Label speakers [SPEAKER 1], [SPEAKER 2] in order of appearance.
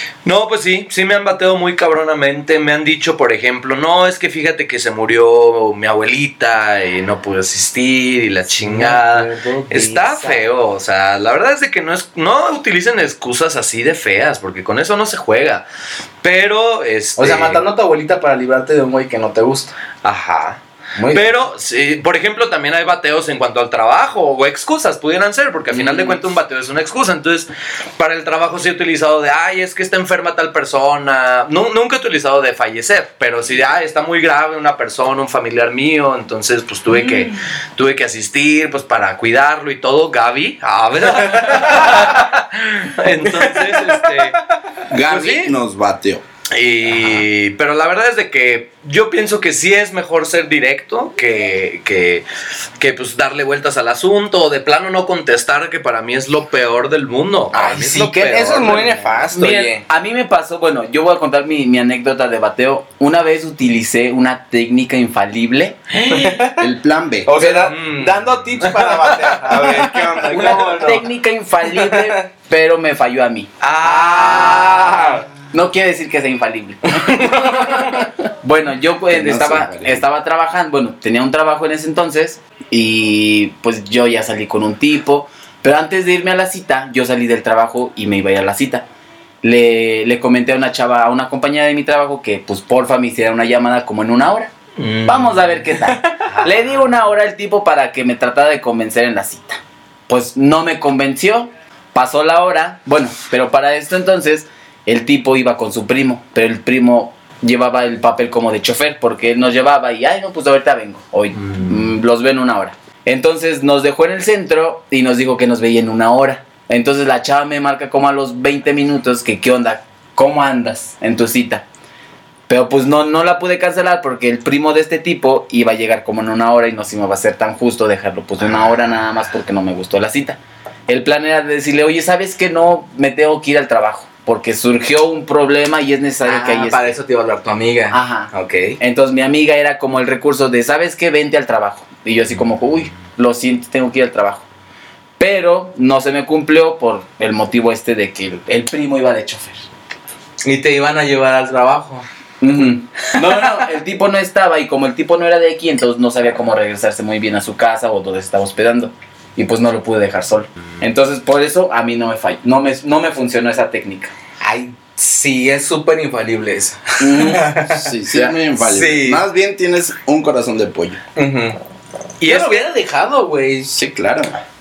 [SPEAKER 1] No, pues sí, sí me han bateado muy cabronamente. Me han dicho, por ejemplo, no, es que fíjate que se murió mi abuelita y no pude asistir y la chingada.
[SPEAKER 2] acuerdo de
[SPEAKER 1] Está
[SPEAKER 2] esa.
[SPEAKER 1] feo, o sea, la verdad es de que no, es, no utilicen excusas así de feas, porque con eso no se juega. Pero, este...
[SPEAKER 2] O sea, matando a tu abuelita para librarte de un güey que no te gusta.
[SPEAKER 1] Ajá.
[SPEAKER 2] Muy bien.
[SPEAKER 1] Pero, sí, por ejemplo, también hay bateos en cuanto al trabajo o excusas pudieran ser, porque al final
[SPEAKER 2] Mm.
[SPEAKER 1] de cuentas un bateo es una excusa. Entonces, para el trabajo sí he utilizado de, ay, es que está enferma tal persona. Nu- nunca he utilizado de fallecer, pero sí de, ay, está muy grave una persona, un familiar mío. Entonces, pues tuve, que,
[SPEAKER 2] Mm.
[SPEAKER 1] tuve que asistir, pues para cuidarlo y todo. Gaby, ah, ¿verdad? Entonces, este...
[SPEAKER 3] Gaby
[SPEAKER 1] Pues sí.
[SPEAKER 3] nos bateó.
[SPEAKER 1] Y, pero la verdad es de que yo pienso que sí es mejor ser directo que, que, que, pues darle vueltas al asunto o de plano no contestar, que para mí es lo peor del mundo. Para mí es lo peor
[SPEAKER 2] eso es
[SPEAKER 1] del
[SPEAKER 2] muy
[SPEAKER 1] mundo.
[SPEAKER 2] nefasto,
[SPEAKER 4] Miren,
[SPEAKER 2] oye.
[SPEAKER 4] a mí me pasó, bueno, yo voy a contar mi, mi anécdota de bateo. Una vez utilicé una técnica infalible.
[SPEAKER 3] El plan B.
[SPEAKER 2] O sea, da-
[SPEAKER 1] Mm.
[SPEAKER 2] dando tips para batear. A ver, ¿qué onda?
[SPEAKER 4] Una
[SPEAKER 2] ¿Cómo no?
[SPEAKER 4] técnica infalible, pero me falló a mí.
[SPEAKER 1] Ah,
[SPEAKER 4] No quiere decir que sea infalible. bueno, yo pues,
[SPEAKER 3] Que no sea
[SPEAKER 4] estaba,
[SPEAKER 3] infalible.
[SPEAKER 4] estaba trabajando, bueno, tenía un trabajo en ese entonces y pues yo ya salí con un tipo, pero antes de irme a la cita, yo salí del trabajo y me iba a ir a la cita. Le, le comenté a una chava, a una compañera de mi trabajo que pues porfa me hiciera una llamada como en una hora.
[SPEAKER 1] Mm.
[SPEAKER 4] Vamos a ver qué tal. Le di una hora al tipo para que me tratara de convencer en la cita. Pues no me convenció. Pasó la hora. Bueno, pero para esto entonces el tipo iba con su primo. Pero el primo llevaba el papel como de chofer porque él nos llevaba y, ay, no, pues ahorita vengo. Hoy Mm, los veo en una hora. Entonces nos dejó en el centro y nos dijo que nos veía en una hora. Entonces la chava me marca como a los 20 minutos que, ¿qué onda? ¿Cómo andas en tu cita? Pero pues no, no la pude cancelar porque el primo de este tipo iba a llegar como en una hora y no se me va a ser tan justo dejarlo pues una hora nada más porque no me gustó la cita. El plan era decirle, oye, ¿sabes que no me tengo que ir al trabajo? Porque surgió un problema y es necesario que ahí Ah.
[SPEAKER 2] Ah, para eso te iba a hablar tu amiga.
[SPEAKER 4] Ajá.
[SPEAKER 2] Ok.
[SPEAKER 4] Entonces mi amiga era como el recurso de, ¿sabes qué? Vente al trabajo. Y yo así como, uy, lo siento, tengo que ir al trabajo. Pero no se me cumplió por el motivo este de que el, el primo iba de chofer.
[SPEAKER 2] Y te iban a llevar al trabajo.
[SPEAKER 4] Ujú. No, no, el tipo no estaba y como el tipo no era de aquí, entonces no sabía cómo regresarse muy bien a su casa o dónde se estaba hospedando. Y pues no lo pude dejar solo. Entonces por eso a mí no me falló, no me, no me funcionó esa técnica.
[SPEAKER 2] Ay, sí, es súper infalible esa.
[SPEAKER 3] Sí, sí, es muy infalible.
[SPEAKER 2] Sí.
[SPEAKER 3] Más bien tienes un corazón de pollo.
[SPEAKER 1] Y
[SPEAKER 2] Yo
[SPEAKER 1] es-
[SPEAKER 2] lo hubiera dejado, güey.
[SPEAKER 3] Sí, claro.